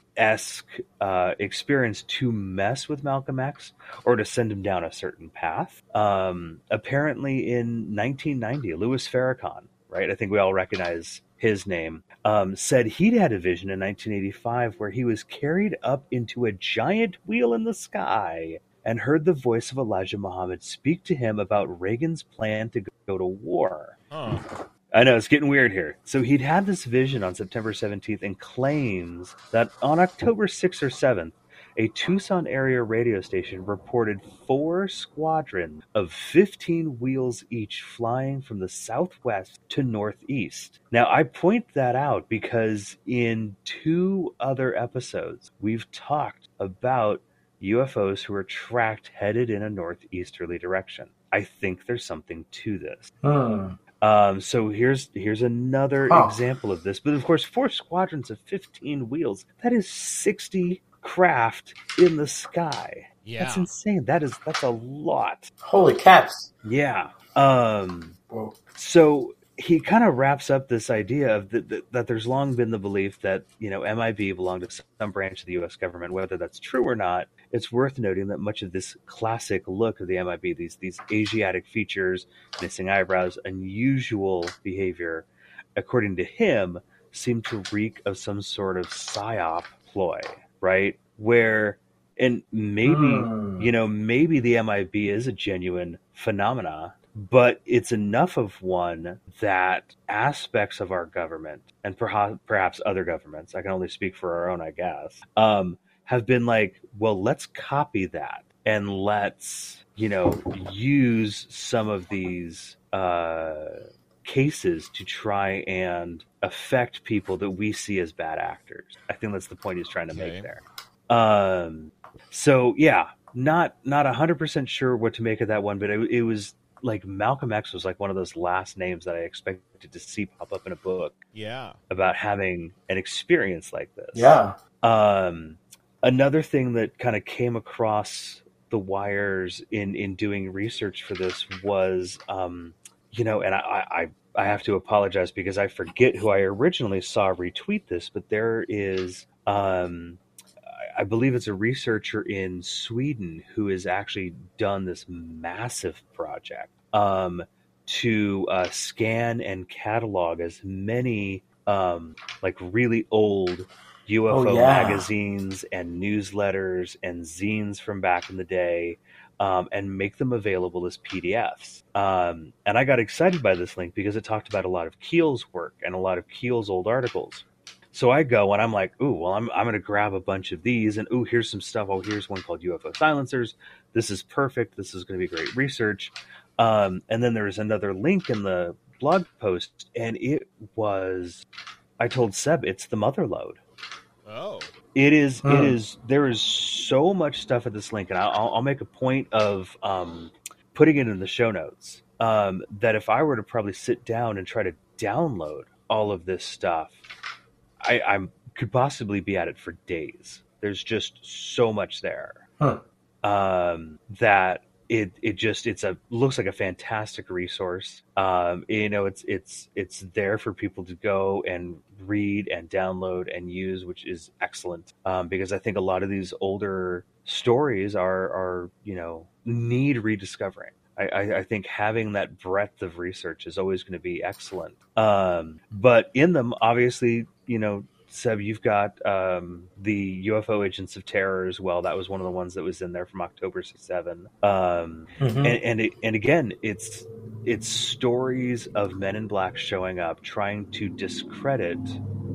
esque uh, experience to mess with Malcolm X or to send him down a certain path? Um, apparently, in 1990, Louis Farrakhan, right? I think we all recognize his name, um, said he'd had a vision in 1985 where he was carried up into a giant wheel in the sky and heard the voice of Elijah Muhammad speak to him about Reagan's plan to go to war. Oh. I know it's getting weird here. So he'd had this vision on September 17th and claims that on October 6th or 7th, a Tucson area radio station reported four squadrons of 15 wheels each flying from the southwest to northeast. Now, I point that out because in two other episodes, we've talked about UFOs who are tracked headed in a northeasterly direction. I think there's something to this. Um, so here's here's another Huh. example of this. But of course, four squadrons of 15 wheels, that is 60 craft in the sky. Yeah. That's insane. That is that's a lot. Holy cats. Yeah. Um Whoa. so he kind of wraps up this idea of that, that, that there's long been the belief that you know MIB belonged to some branch of the U.S. government. Whether that's true or not, it's worth noting that much of this classic look of the MIB, these these Asiatic features, missing eyebrows, unusual behavior, according to him, seem to reek of some sort of psyop ploy, right? Where and maybe Hmm. you know maybe the MIB is a genuine phenomena but it's enough of one that aspects of our government and perhaps perhaps other governments i can only speak for our own i guess um, have been like well let's copy that and let's you know use some of these uh, cases to try and affect people that we see as bad actors i think that's the point he's trying to Okay. make there um, so yeah, not not hundred percent sure what to make of that one, but it, it was like Malcolm X was like one of those last names that I expected to see pop up in a book Yeah. about having an experience like this. Yeah. Um, another thing that kind of came across the wires in in doing research for this was, um, you know, and I, I I have to apologize because I forget who I originally saw retweet this, but there is. Um, I- believe it's a researcher in Sweden who has actually done this massive project um, to uh, scan and catalog as many um, like really old UFO Oh, yeah. magazines and newsletters and zines from back in the day. Um, and make them available as PDFs. Um, and I got excited by this link because it talked about a lot of Keel's work and a lot of Keel's old articles. So I go and I'm like, ooh, well, I'm, I'm going to grab a bunch of these and ooh, here's some stuff. Oh, here's one called UFO Silencers. This is perfect. This is going to be great research. Um, and then there's another link in the blog post, and it was, I told Seb, it's the mother lode. Oh. It is. Hmm. It is. There is so much stuff at this link, and I'll, I'll make a point of um, putting it in the show notes. Um, that if I were to probably sit down and try to download all of this stuff, I, I could possibly be at it for days. There's just so much there Huh. um, that it it just it's a looks like a fantastic resource. Um, you know, it's it's it's there for people to go and read and download and use, which is excellent. Um, because I think a lot of these older stories are are you know need rediscovering. I, I, think having that breadth of research is always going to be excellent. Um, but in them, obviously, you know, Seb, you've got um, the UFO Agents of Terror as well. That was one of the ones that was in there from October '67. Um, Mhm. and and, it, and again, it's it's stories of men in black showing up, trying to discredit